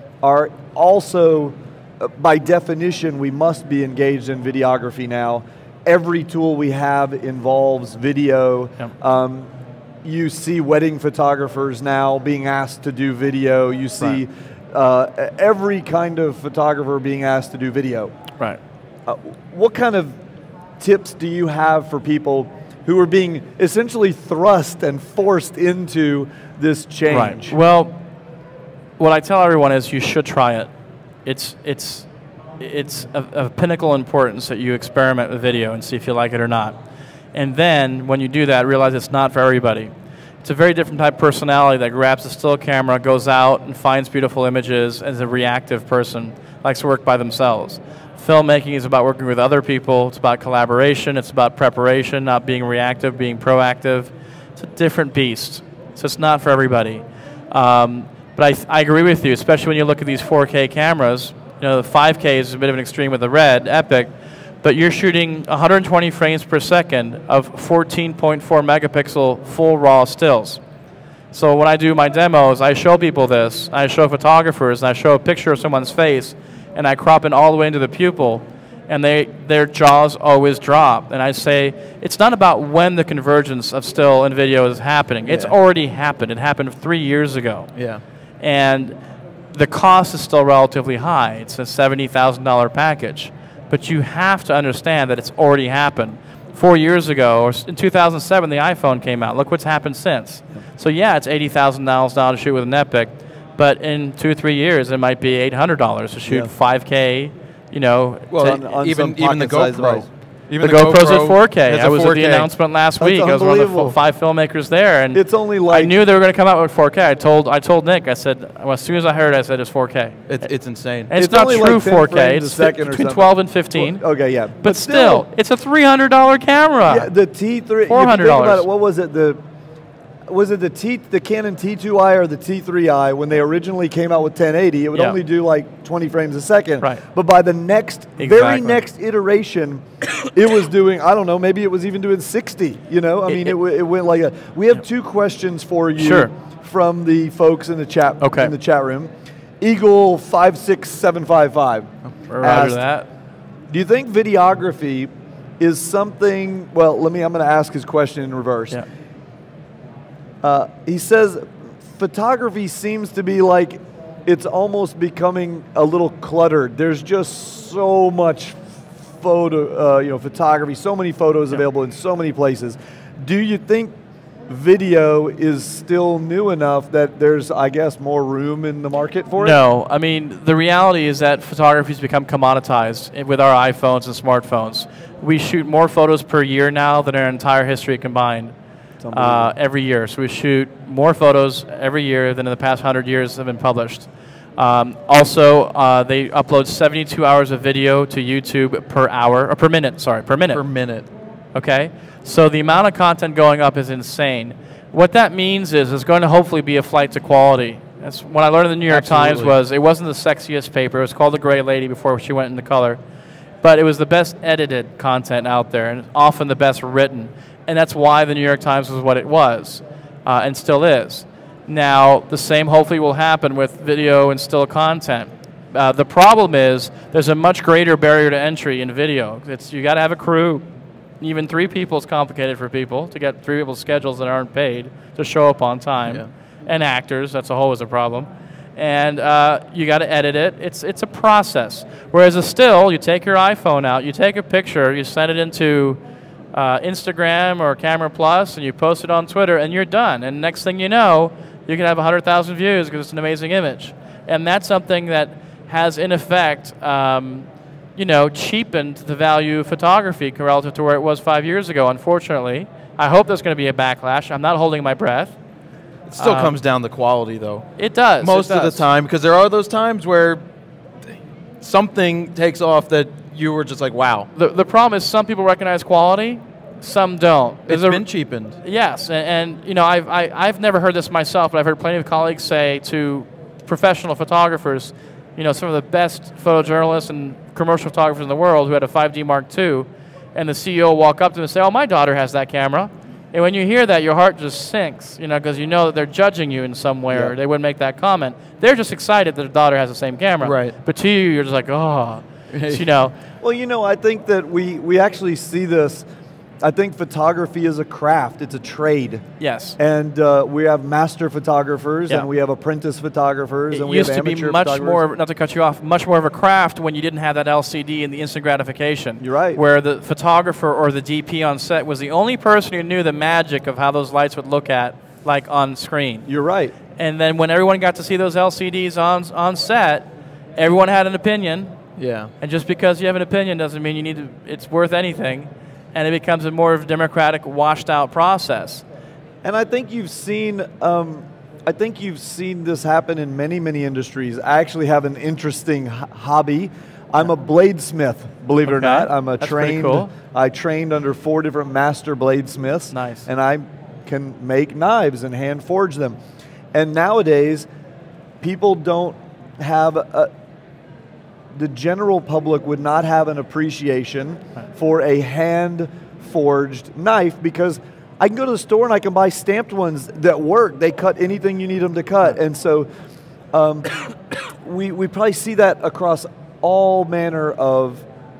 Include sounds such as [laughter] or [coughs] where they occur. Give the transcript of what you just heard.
are also, by definition, we must be engaged in videography now. Every tool we have involves video. Yep. Um, you see wedding photographers now being asked to do video. You see uh, every kind of photographer being asked to do video. Right. Uh, what kind of tips do you have for people who are being essentially thrust and forced into this change? Right. Well, what I tell everyone is you should try it. It's it's it's of, pinnacle importance that you experiment with video and see if you like it or not. And then when you do that, realize it's not for everybody. It's a very different type of personality that grabs a still camera, goes out and finds beautiful images as a reactive person, likes to work by themselves. Filmmaking is about working with other people. It's about collaboration. It's about preparation, not being reactive, being proactive. It's a different beast. So it's not for everybody. Um, but I, I agree with you, especially when you look at these 4K cameras. You know, the 5K is a bit of an extreme with the red, Epic, but you're shooting 120 frames per second of 14.4 megapixel full raw stills. So when I do my demos, I show people this. I show photographers, and I show a picture of someone's face, and I crop it all the way into the pupil, and they their jaws always drop. And I say it's not about when the convergence of still and video is happening. It's already happened. It happened three years ago, Yeah. And the cost is still relatively high. It's a seventy thousand dollar package, but you have to understand that it's already happened. four years ago, or in 2007, the iPhone came out. Look what's happened since. So yeah, it's eighty thousand dollars now to shoot with an Epic, but in two or three years, it might be eight hundred dollars to shoot Yeah. 5K. You know, Well, on- on even even the GoPro. Even the, GoPro's at 4K. has I was at the announcement last That's week. I was one of the f- five filmmakers there, and It's only like I knew they were going to come out with 4K. I told I told Nick. I said well, as soon as I heard, it, I said it's 4K. It's, it's insane. And it's, It's not true like 4K. frames a It's second between something. 12 and 15. Well, okay, yeah, but, still, it's a $300 camera. yeah, the T3. If you think $400. it, what was it? The was it the T the Canon T2i or the T3i when they originally came out with 1080? It would Yeah. only do like 20 frames a second. Right. But by the next very next iteration, it was doing I don't know maybe it was even doing 60. You know, I It- mean it- it, it went like a. We have two questions for you Sure. from the folks in the chat Okay. in the chat room. Eagle five six seven five five. Oh, Roger that. Do you think videography is something? Well, let me. I'm going to ask his question in reverse. Yeah. Uh, he says photography seems to be like it's almost becoming a little cluttered. There's just so much photo, uh, you know, photography, so many photos available in so many places. Do you think video is still new enough that there's, I guess, more room in the market for it? No, I mean the reality is that photography's become commoditized with our iPhones and smartphones. We shoot more photos per year now than our entire history combined. Uh, every year, so we shoot more photos every year than in the past hundred years have been published. Um, also, uh, they upload 72 hours of video to YouTube per hour, or per minute. Sorry, per minute. per minute. Okay? So the amount of content going up is insane. What that means is it's going to hopefully be a flight to quality. That's what I learned in the New York Times was it wasn't the sexiest paper. It was called The Gray Lady before she went into color. But it was the best edited content out there and often the best written. And that's why the New York Times was what it was uh, and still is. Now, the same hopefully will happen with video and still content. Uh, the problem is there's a much greater barrier to entry in video. It's, you got to have a crew. Even three people is complicated for people to get three people's schedules that aren't paid to show up on time. Yeah. And actors, that's always a problem. And uh, you got to edit it. It's, it's a process. Whereas a still, you take your iPhone out, you take a picture, you send it into uh, Instagram or Camera Plus, and you post it on Twitter, and you're done. And next thing you know, you can have 100,000 views because it's an amazing image. And that's something that has, in effect, um, you know, cheapened the value of photography relative to where it was five years ago, unfortunately. I hope there's going to be a backlash. I'm not holding my breath. It still Um, comes down to quality, though. It does. Most it of the time, because there are those times where something takes off that you were just like, wow. The, the problem is some people recognize quality, some don't. It's There's a- been cheapened. Yes, and, and you know, I've, I, I've never heard this myself, but I've heard plenty of colleagues say to professional photographers, you know, some of the best photojournalists and commercial photographers in the world who had a 5D Mark II, and the CEO will walk up to them and say, oh, my daughter has that camera. And when you hear that, your heart just sinks, you know, because you know that they're judging you in some way, Yeah. or they wouldn't make that comment. They're just excited that their daughter has the same camera. Right. But to you, you're just like, oh, you know. Well, you know, I think that we, we actually see this. I think photography is a craft, it's a trade. Yes. And uh, we have master photographers Yeah. and we have apprentice photographers It and we used have to be much more, not to cut you off, much more of a craft when you didn't have that LCD and the instant gratification. You're right. Where the photographer or the DP on set was the only person who knew the magic of how those lights would look at, like on screen. You're right. And then when everyone got to see those LCDs on on set, everyone had an opinion. Yeah. And just because you have an opinion doesn't mean you need to, it's worth anything. And it becomes a more of a democratic, washed out process. And I think you've seen, um, I think you've seen this happen in many, many industries. I actually have an interesting h- hobby. I'm a bladesmith, believe it or not. I'm a That's pretty trained. cool. I trained under four different master bladesmiths. Nice. And I can make knives and hand forge them. And nowadays, people don't have a, the general public would not have an appreciation for a hand forged knife because I can go to the store and I can buy stamped ones that work. They cut anything you need them to cut. And so um, [coughs] we, we probably see that across all manner of